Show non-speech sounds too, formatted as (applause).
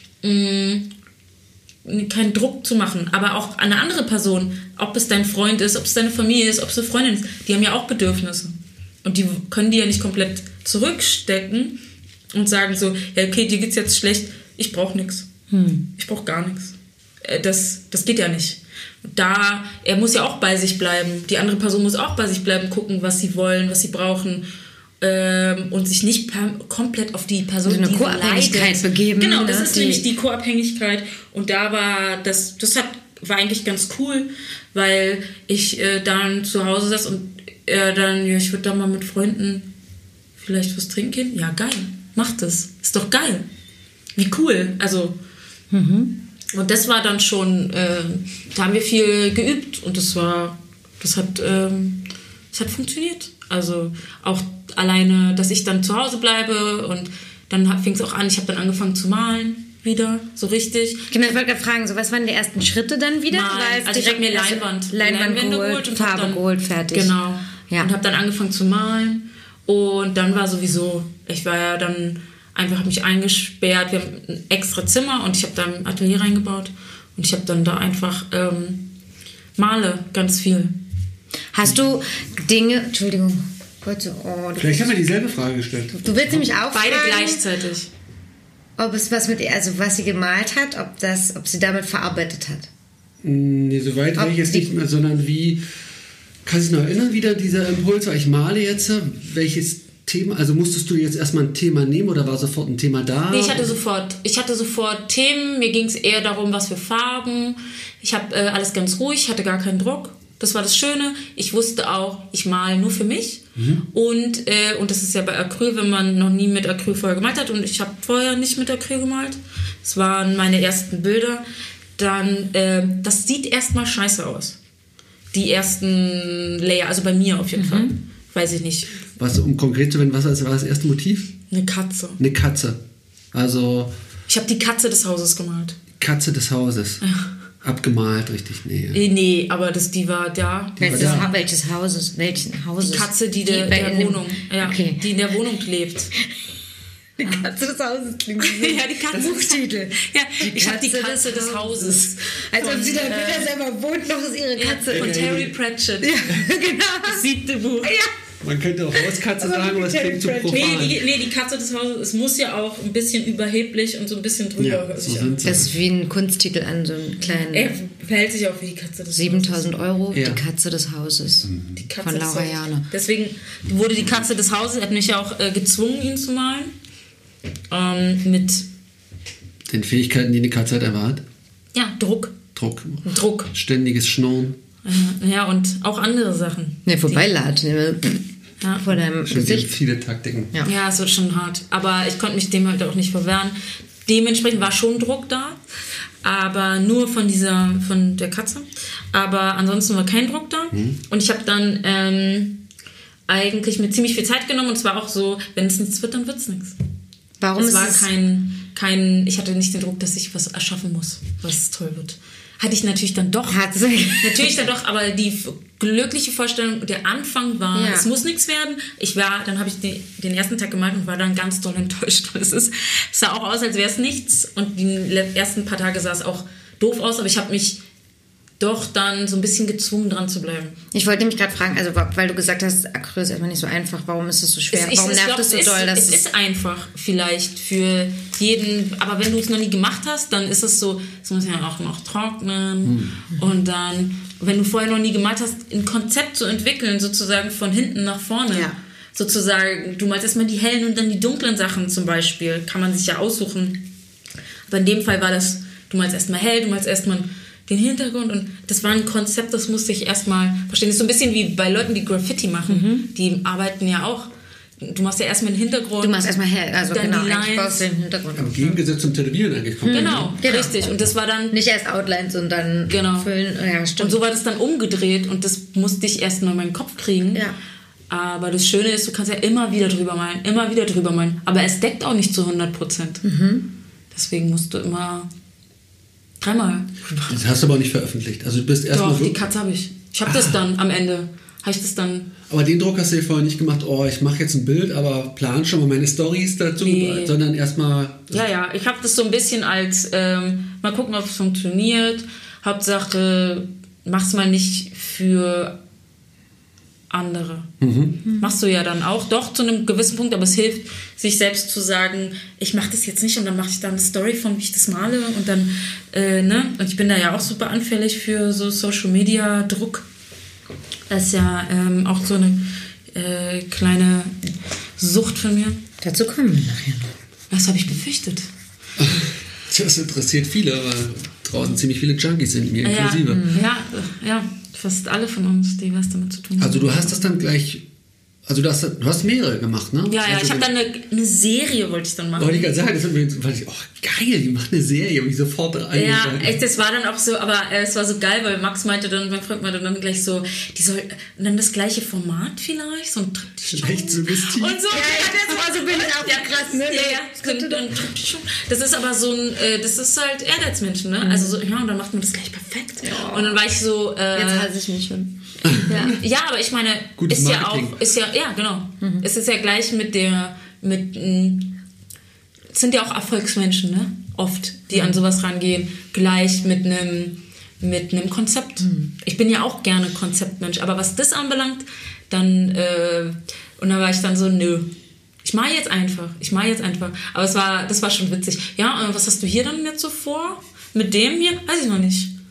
mh, keinen Druck zu machen, aber auch eine andere Person, ob es dein Freund ist, ob es deine Familie ist, ob es eine Freundin ist, die haben ja auch Bedürfnisse. Und die können die ja nicht komplett zurückstecken und sagen so, ja, okay, dir geht's jetzt schlecht, ich brauche nichts. Ich brauche gar nichts. Äh, Das, das geht ja nicht. Da, er muss ja auch bei sich bleiben. Die andere Person muss auch bei sich bleiben, gucken, was sie wollen, was sie brauchen. Ähm, und sich nicht komplett auf die Person, So eine die Co-Abhängigkeit begeben, Genau, das ne? ist Die- nämlich die Co-Abhängigkeit. Und da war das, das hat, war eigentlich ganz cool, weil ich äh, dann zu Hause saß und er dann, ja, ich würde da mal mit Freunden vielleicht was trinken gehen. Ja, geil. Mach das. Ist doch geil. Wie cool. Also. Und das war dann schon, ähm, da haben wir viel geübt und das war, das hat, ähm, das hat funktioniert. Also auch alleine, dass ich dann zu Hause bleibe und dann fing es auch an, ich habe dann angefangen zu malen wieder, so richtig. Genau, ich wollte gerade fragen, so was waren die ersten Schritte dann wieder? Malen. Also ich habe mir also Leinwand, Leinwand Leinwände geholt, und Farbe dann, geholt, fertig. Genau. Ja. Und habe dann angefangen zu malen Und dann war sowieso, ich war ja dann einfach, habe mich eingesperrt, wir haben ein extra Zimmer und ich habe da ein Atelier reingebaut und ich habe dann da einfach ähm, male ganz viel. Hast du Dinge, Entschuldigung, Gott, oh, Vielleicht haben wir dieselbe Frage gestellt. du willst nämlich auch Beide fragen, gleichzeitig. ob es was mit ihr, also was sie gemalt hat, ob das, ob sie damit verarbeitet hat. Nee, so weit wäre Ob ich jetzt nicht mehr, sondern wie. Kannst du dich noch erinnern, wieder dieser Impuls, weil ich male jetzt, welches Thema, also musstest du jetzt erstmal ein Thema nehmen oder war sofort ein Thema da? Nee, ich hatte sofort, ich hatte sofort Themen. Mir ging es eher darum, was für Farben. Ich habe äh, alles ganz ruhig, hatte gar keinen Druck. Das war das Schöne. Ich wusste auch, ich male nur für mich. Und, äh, und das ist ja bei Acryl, wenn man noch nie mit Acryl vorher gemalt hat. Und ich habe vorher nicht mit Acryl gemalt. Das waren meine ersten Bilder. Dann, äh, das sieht erstmal scheiße aus. Die ersten Layer, also bei mir auf jeden Fall. Weiß ich nicht. Was, um konkret zu werden, was war das erste Motiv? Eine Katze. Eine Katze. Also Ich habe die Katze des Hauses gemalt. Katze des Hauses. Abgemalt, richtig. Nee. Äh, Nee, aber das, die war da. Welches, da. Ha- welches Hauses? Welchen Hauses? Die Katze, die, der, bei- der in dem- Wohnung, ja, Okay. die in der Wohnung lebt. (laughs) Die Katze des Hauses klingt (laughs) Ja, die Katze. Buchtitel. Ja, ich habe die Katze des Hauses. Als ob sie da äh, wieder selber wohnt, noch ist ihre Katze. Von Terry Pratchett. (laughs) genau. Das siebte Buch. Man könnte auch Hauskatze sagen, aber es klingt zu profan. Nee die, nee, die Katze des Hauses, es muss ja auch ein bisschen überheblich und so ein bisschen drüber Ja, so. Das ist wie ein Kunsttitel an so einen kleinen Er verhält sich auch wie die Katze des Hauses. 7000 Euro, Ja. die Katze des Hauses. Die Katze Von des Laura. Jane. Deswegen wurde die Katze des Hauses, er hat mich ja auch äh, gezwungen, ihn zu malen. Ähm, mit, Den Fähigkeiten, die eine Katze halt erwartet. ja, Druck. Druck. Druck. Ständiges Schnurren. Äh, Ja, und auch andere Sachen. Ne, vorbeilatschen. Ja. Vor deinem Schon Gesicht. viele Taktiken. Ja. Ja, es wird schon hart. Aber ich konnte mich dem halt auch nicht verwehren. Dementsprechend war schon Druck da, aber nur von dieser, von der Katze. Aber ansonsten war kein Druck da. Und ich habe dann ähm, eigentlich mir ziemlich viel Zeit genommen und es war auch so, wenn es nichts wird, dann wird es nichts. Warum Es ist war es kein, kein, ich hatte nicht den Druck, dass ich was erschaffen muss, was toll wird. Hatte ich natürlich dann doch. Hat sie. Natürlich dann doch, aber die glückliche Vorstellung, der Anfang war, Ja. es muss nichts werden. Ich war, dann habe ich die, den ersten Tag gemalt und war dann ganz doll enttäuscht. (laughs) Es, ist, es sah auch aus, als wäre es nichts. Und die ersten paar Tage sah es auch doof aus, aber ich habe mich doch dann so ein bisschen gezwungen, dran zu bleiben. Ich wollte mich gerade fragen, also weil du gesagt hast, Acryl ist einfach nicht so einfach, warum ist es so schwer? ich- warum ich nervt glaub, es so ist, doll? Dass es es ist einfach vielleicht für jeden, aber wenn du es noch nie gemacht hast, dann ist es so, es muss ja auch noch trocknen und dann, wenn du vorher noch nie gemalt hast, ein Konzept zu entwickeln, sozusagen von hinten nach vorne. Ja. Sozusagen, du malst erstmal die hellen und dann die dunklen Sachen zum Beispiel, kann man sich ja aussuchen. Aber in dem Fall war das, du malst erstmal hell, du malst erstmal den Hintergrund und das war ein Konzept, das musste ich erstmal verstehen. Das ist so ein bisschen wie bei Leuten, die Graffiti machen. Die arbeiten ja auch. Du machst ja erstmal den Hintergrund. du machst erstmal hell, also dann genau, die eigentlich Lines. den Hintergrund Im auf. Gegensatz zum Tätowieren eigentlich kommt. Genau, Genau. richtig. Und das war dann. Nicht erst Outlines und dann Genau. füllen. Ja, Und stimmt. so war das dann umgedreht und das musste ich erst mal in meinen Kopf kriegen. Ja. Aber das Schöne ist, du kannst ja immer wieder drüber malen, immer wieder drüber malen. Aber es deckt auch nicht zu 100 Prozent. Mhm. Deswegen musst du immer dreimal. Das hast du aber auch nicht veröffentlicht. Also du bist erstmal Doch, so. die Katze habe ich. Ich habe das dann am Ende. Habe ich das dann. Aber den Druck hast du dir vorher nicht gemacht, oh, ich mache jetzt ein Bild, aber plan schon mal meine Stories dazu, Nee. sondern erstmal. Ja, ja, ich habe das so ein bisschen als, ähm, mal gucken, ob es funktioniert. Hauptsache, mach's mal nicht für andere. Machst du ja dann auch, doch zu einem gewissen Punkt, aber es hilft, sich selbst zu sagen, ich mache das jetzt nicht und dann mache ich da eine Story von, wie ich das male und dann, äh, ne, und ich bin da ja auch super anfällig für so Social Media Druck. Das ist ja ähm, auch so eine äh, kleine Sucht von mir. Dazu kommen wir nachher noch. Was habe ich befürchtet? (laughs) Das interessiert viele, weil draußen ziemlich viele Junkies sind, mir inklusive. Ja, ja, ja, fast alle von uns, die was damit zu tun haben. Also du hast das dann gleich. Also du hast, du hast mehrere gemacht, ne? ja, ja, ich habe dann eine, eine Serie, wollte ich dann machen. Wollte ich gerade sagen, das hat mir, fand ich, oh geil, die macht eine Serie, und ich sofort Ja, eingeschaltet. echt, das war dann auch so, aber äh, es war so geil, weil Max meinte dann, mein Freund meinte dann gleich so, die soll, und dann das gleiche Format vielleicht, so ein Triptychon. Vielleicht suggestiv. Und so, Ja, ja, das war so bin ich auch ja, krass, ne? Ja, ja, so ein, ein Triptychon. Das ist aber so ein, äh, das ist halt Ehrgeizmenschen, ne? Also so, ja, und dann macht man das gleich perfekt. Und dann war ich so, äh, Jetzt hasse ich mich schon. Ja, ja aber ich meine, Gutes ist ja Marketing. auch, ist ja, ja, genau. Es ist ja gleich mit der, mit, m, es sind ja auch Erfolgsmenschen, ne? Oft, die an sowas rangehen, gleich mit einem, mit einem Konzept. Ich bin ja auch gerne Konzeptmensch, aber was das anbelangt, dann, äh, und da war ich dann so, nö. Ich mache jetzt einfach. Ich mache jetzt einfach. Aber es war, das war schon witzig. Ja, und was hast du hier dann jetzt so vor? Mit dem hier? Weiß ich noch nicht.